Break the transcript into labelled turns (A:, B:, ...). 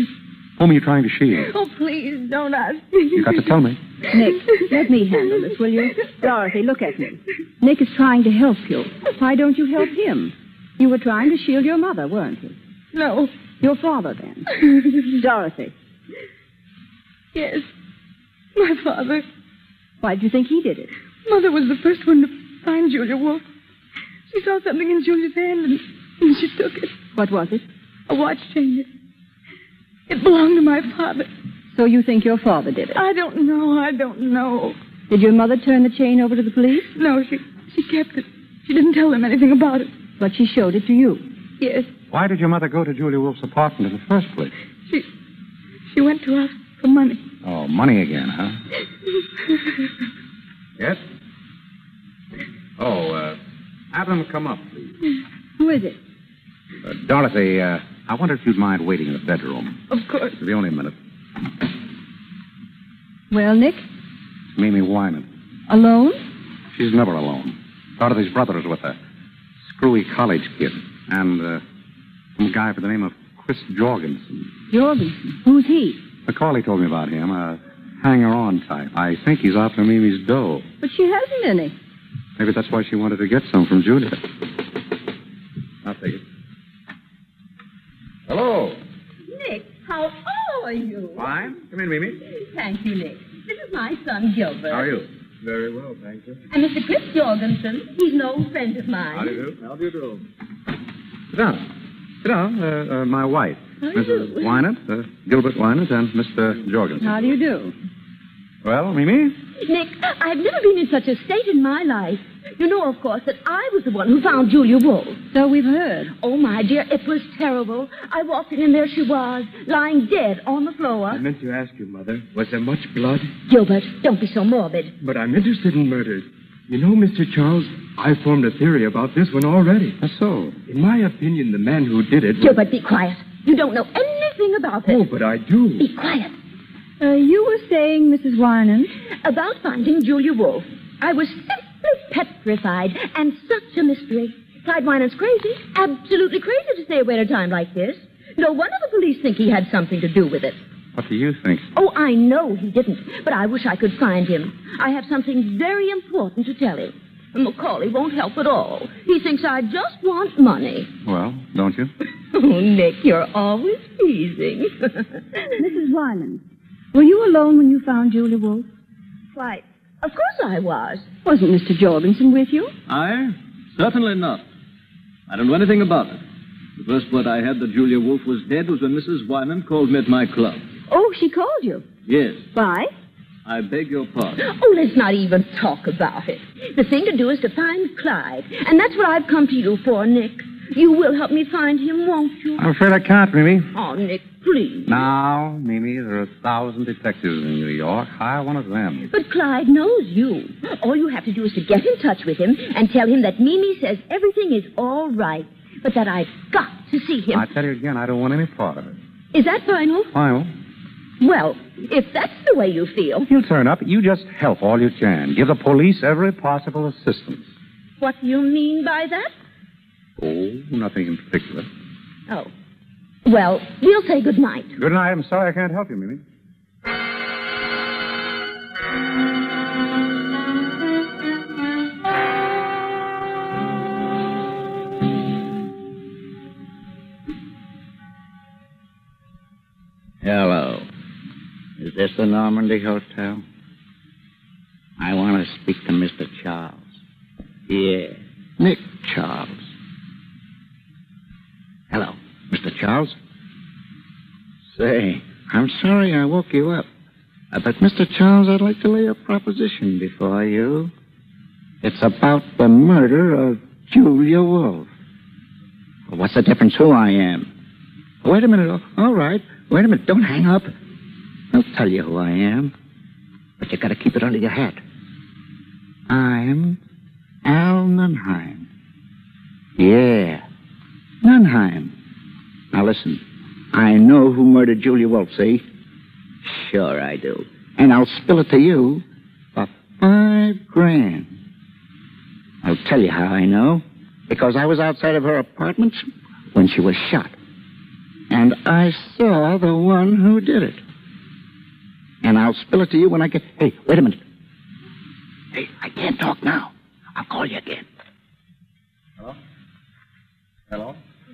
A: Whom are you trying to shield?
B: Oh, please don't ask
A: You got to tell me.
C: Nick, let me handle this, will you? Dorothy, look at me. Nick is trying to help you. Why don't you help him? You were trying to shield your mother, weren't you?
B: No.
C: Your father, then. Dorothy,
B: Yes. My father.
C: why do you think he did it?
B: Mother was the first one to find Julia Wolf. She saw something in Julia's hand and, and she took it.
C: What was it?
B: A watch chain. It, it belonged to my father.
C: So you think your father did it?
B: I don't know. I don't know.
C: Did your mother turn the chain over to the police?
B: No, she she kept it. She didn't tell them anything about it.
C: But she showed it to you.
B: Yes.
A: Why did your mother go to Julia Wolf's apartment in the first place?
B: She she went to ask for money.
A: Oh, money again, huh? Yes? Oh, uh, have them come up, please.
C: Who is it?
A: Uh, Dorothy, uh, I wonder if you'd mind waiting in the bedroom.
B: Of course.
A: It'll be only a minute.
C: Well, Nick,
A: It's Mimi Wyman.
C: alone?
A: She's never alone. Dorothy's brother is with her. Screwy college kid. And uh, some guy by the name of Chris Jorgensen.
C: Jorgensen. Who's he?
A: Macaulay told me about him. A hanger-on type. I think he's after Mimi's dough.
C: But she hasn't any.
A: Maybe that's why she wanted to get some from Julia. I'll take it. Hello.
D: Nick, how old are you?
A: Fine. Come in, Mimi.
D: Thank you, Nick. This is my son, Gilbert.
A: How are you? Very well, thank you.
D: And Mr. Chris Jorgensen, he's an old friend of mine.
A: do? How do you do? Sit down. Sit down. Uh, uh, my wife, Mrs. Wynant, uh, Gilbert Wynant, and Mr. Jorgensen.
C: How do you do?
A: Well, Mimi?
D: Nick, I've never been in such a state in my life. You know, of course, that I was the one who found Julia Wolf. So we've heard. Oh, my dear, it was terrible. I walked in and there she was, lying dead on the
E: I
D: floor.
E: meant to ask you, Mother, was there much blood?
D: Gilbert, don't be so morbid.
E: But I'm interested in murders. You know, Mr. Charles, I formed a theory about this one already. so? In my opinion, the man who did it. was-
D: Gilbert, be quiet. You don't know anything about it.
E: Oh, but I do.
D: Be quiet. Uh, you were saying, Mrs. Warnan? About finding Julia Wolf. I was simply petrified, and such a mystery. Clyde Wynan's crazy, absolutely crazy to stay away at a time like this. No wonder the police think he had something to do with it.
A: What do you think?
D: Oh, I know he didn't, but I wish I could find him. I have something very important to tell him. Macaulay won't help at all. He thinks I just want money.
A: Well, don't you?
D: Oh, Nick, you're always teasing.
C: Mrs. Wyman, were you alone when you found Julia Wolf?
D: Why, of course I was.
C: Wasn't Mr. Jorgensen with you?
F: I? Certainly not. I don't know anything about it. The first word I had that Julia Wolf was dead was when Mrs. Wyman called me at my club.
D: Oh, she called you.
F: Yes,
D: Why?
F: I beg your pardon.
D: Oh, let's not even talk about it. The thing to do is to find Clyde, and that's what I've come to you for, Nick. You will help me find him, won't you?
A: I'm afraid I can't, Mimi.
D: Oh, Nick, please.
A: Now, Mimi, there are a thousand detectives in New York. Hire one of them.
D: But Clyde knows you. All you have to do is to get in touch with him and tell him that Mimi says everything is all right, but that I've got to see him.
A: I tell you again, I don't want any part of it.
D: Is that final?
A: Final.
D: Well, if that's the way you feel,
A: He'll turn up. You just help all you can. Give the police every possible assistance.
D: what do you mean by that?
A: Oh, nothing in particular.
D: Oh. Well, we'll say good night.
A: Good night. I'm sorry I can't help you, Mimi.
G: Hello. Is this the Normandy Hotel? I want to speak to Mr. Charles. Yeah, Nick Charles. Hello, Mr. Charles. Say, I'm sorry I woke you up. Uh, But, Mr. Charles, I'd like to lay a proposition before you. It's about the murder of Julia Wolf. Well, what's the difference who I am? Wait a minute. All right. Wait a minute. Don't hang up. I'll tell you who I am. But you gotta keep it under your hat. I'm Al Nunheim. Yeah. Nunheim. Now listen. I know who murdered Julia Wolf, see? Sure I do. And I'll spill it to you for five grand. I'll tell you how I know. Because I was outside of her apartment when she was shot. And I saw the one who did it. And I'll spill it to you when I get. Hey, wait a minute. Hey, I can't talk now. I'll call you again.
A: Hello? Hello?